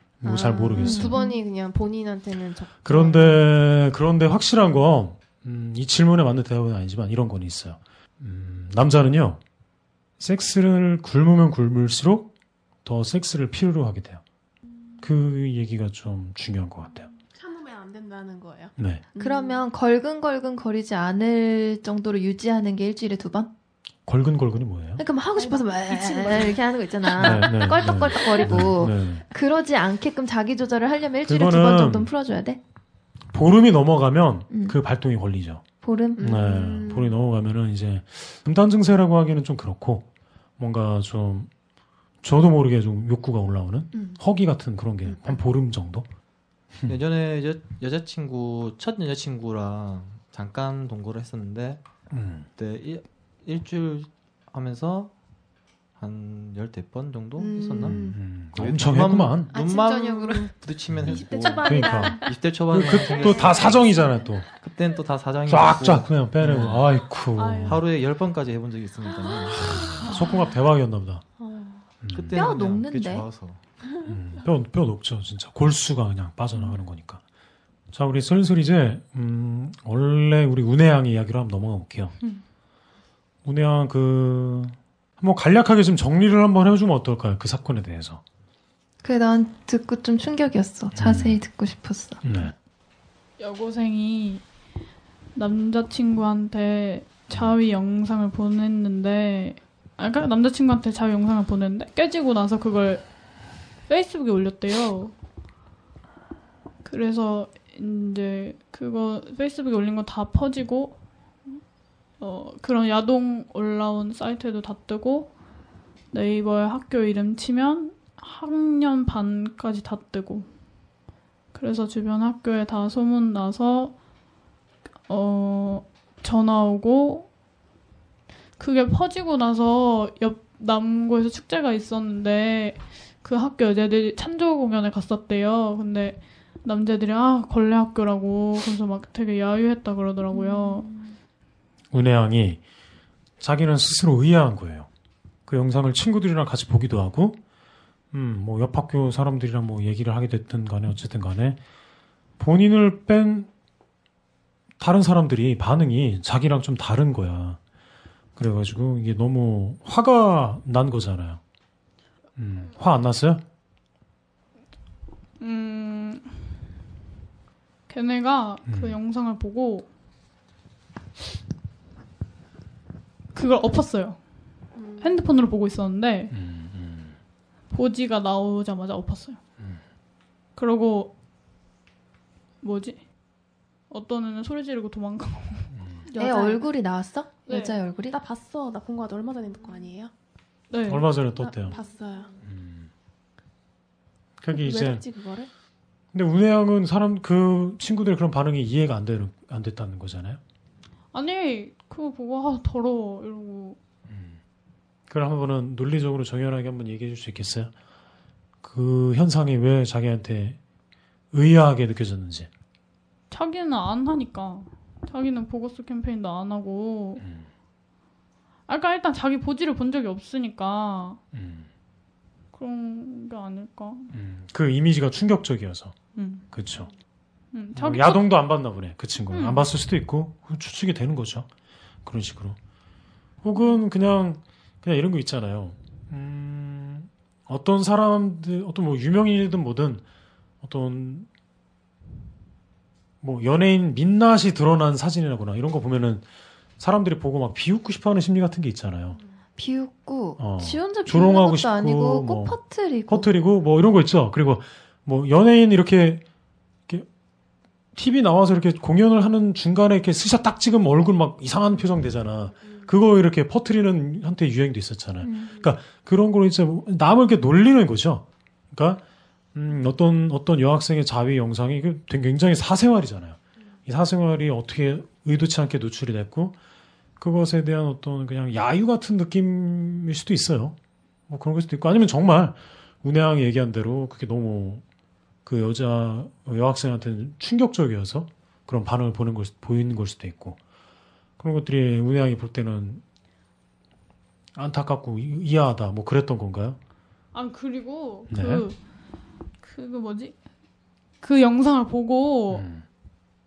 뭐 잘 아, 모르겠어요. 두 번이 그냥 본인한테는 적. 그런데, 그런데 확실한 건, 음, 이 질문에 맞는 대답은 아니지만 이런 건 있어요. 음, 남자는요, 섹스를 굶으면 굶을수록 더 섹스를 필요로 하게 돼요. 그 얘기가 좀 중요한 것 같아요. 참으면 안 된다는 거예요. 네. 음. 그러면 걸근걸근 거리지 않을 정도로 유지하는 게 일주일에 두 번? 걸근걸근이 뭐예요? 그러니까 막 하고 싶어서 막 미치는 거야. 이렇게 하는 거 있잖아. 네, 네, 껄떡껄떡거리고 네, 네. 그러지 않게끔 자기 조절을 하려면 일주일에 두 그거는- 번 정도는 풀어줘야 돼. 보름이 넘어가면 음. 그 발동이 걸리죠. 보름. 음. 네, 보름이 넘어가면은 이제 금단 증세라고 하기는 좀 그렇고 뭔가 좀 저도 모르게 좀 욕구가 올라오는 음. 허기 같은 그런 게 한 음. 보름 정도. 예전에 여, 여자친구 첫 여자친구랑 잠깐 동거를 했었는데 음. 그때 네, 일, 일주일 하면서 한 열댓 번 정도 음. 했었나? 음. 거의 엄청 눈만- 음. 했구만. 아침 눈만 저녁으로. 부딪히면 20대 했고 초반이다. 그러니까. 20대 초반에 또 다 사정이잖아요 또. 그때는 또 다 사장이 쫙쫙 그냥 빼내고 아이쿠 아유. 하루에 10번까지 해본 적이 아, 있으니까 속궁합 대박이었나 보다. 어. 음. 그때 뼈 녹는데? 좋아서 음, 뼈, 뼈 녹죠, 진짜. 골수가 그냥 빠져나가는 거니까. 자, 우리 슬슬 이제, 음, 원래 우리 운해양 이야기로 한번 넘어가 볼게요. 운해양 그, 한번 간략하게 좀 정리를 한번 해주면 어떨까요? 그 사건에 대해서. 그래 난 듣고 좀 충격이었어. 음. 자세히 듣고 싶었어. 네. 여고생이 남자친구한테 자위 영상을 보냈는데 아까 그러니까 남자친구한테 자위 영상을 보냈는데 깨지고 나서 그걸 페이스북에 올렸대요. 그래서 이제 그거 페이스북에 올린 건 다 퍼지고 어 그런 야동 올라온 사이트에도 다 뜨고 네이버에 학교 이름 치면 학년 반까지 다 뜨고 그래서 주변 학교에 다 소문 나서 어 전화 오고 그게 퍼지고 나서 옆 남고에서 축제가 있었는데 그 학교 여자들이 찬조 공연을 갔었대요. 근데 남자들이 아 걸레 학교라고 그래서 막 되게 야유했다 그러더라고요. 운해양이 자기는 스스로 의아한 거예요. 그 영상을 친구들이랑 같이 보기도 하고, 음, 뭐 옆 학교 사람들이랑 뭐 얘기를 하게 됐든 간에 어쨌든 간에 본인을 뺀 다른 사람들이 반응이 자기랑 좀 다른 거야. 그래가지고 이게 너무 화가 난 거잖아요. 음, 화 안 났어요? 음, 걔네가 음. 그 영상을 보고 그걸 엎었어요. 핸드폰으로 보고 있었는데 보지가 나오자마자 엎었어요. 음. 그러고 뭐지? 어떤 애는 소리 지르고 도망가고 애 얼굴이 나왔어? 네. 여자의 얼굴이? 나 봤어. 나 본 거 같아. 얼마 전에 거 아니에요? 네. 얼마 전에 나 떴대요. 음. 봤어요. 그게 왜 이제 봤지 그거를? 근데 운혜 양은 사람 그 친구들의 그런 반응이 이해가 안 되는 안 됐다는 거잖아요. 아니 그거 보고 아 더러워 이러고 그걸 한번은 논리적으로 정연하게 한번 얘기해 줄 수 있겠어요? 그 현상이 왜 자기한테 의아하게 느껴졌는지. 자기는 안 하니까 자기는 보고서 캠페인도 안 하고 아까 일단 자기 보지를 본 적이 없으니까 그런 게 아닐까 그 이미지가 충격적이어서. 음. 그렇죠. 뭐 음, 자기 야동도 안 봤나 보네. 그 친구는 음. 안 봤을 수도 있고 그건 추측이 되는 거죠. 그런 식으로. 혹은 그냥 그냥 이런 거 있잖아요. 음, 어떤 사람들 어떤 뭐 유명인이든 뭐든 어떤 뭐 연예인 민낯이 드러난 사진이라거나 이런 거 보면은 사람들이 보고 막 비웃고 싶어하는 심리 같은 게 있잖아요. 비웃고 어. 지 혼자 비웃는 조롱하고 것도 싶고, 아니고 뭐. 꼭 퍼뜨리고 퍼뜨리고 뭐 이런 거 있죠. 그리고 뭐 연예인 이렇게 이렇게 TV 나와서 이렇게 공연을 하는 중간에 이렇게 스샷 딱 찍으면 얼굴 막 이상한 표정 되잖아. 그거 이렇게 퍼뜨리는 한테 유행도 있었잖아요. 음. 그러니까 그런 거로 이제 남을 이렇게 놀리는 거죠. 그러니까 음, 어떤 어떤 여학생의 자위 영상이 그 되게 굉장히 사생활이잖아요. 이 사생활이 어떻게 의도치 않게 노출이 됐고 그것에 대한 어떤 그냥 야유 같은 느낌일 수도 있어요. 뭐 그런 걸 수도 있고 아니면 정말 운혜양 얘기한 대로 그게 너무 그 여자 여학생한테는 충격적이어서 그런 반응을 보는 걸 수- 보이는 걸 수도 있고 그런 것들이 운혜양이 볼 때는 안타깝고 이- 이해하다 뭐 그랬던 건가요? 아 그리고 네. 그 그거 뭐지 그 영상을 보고 음.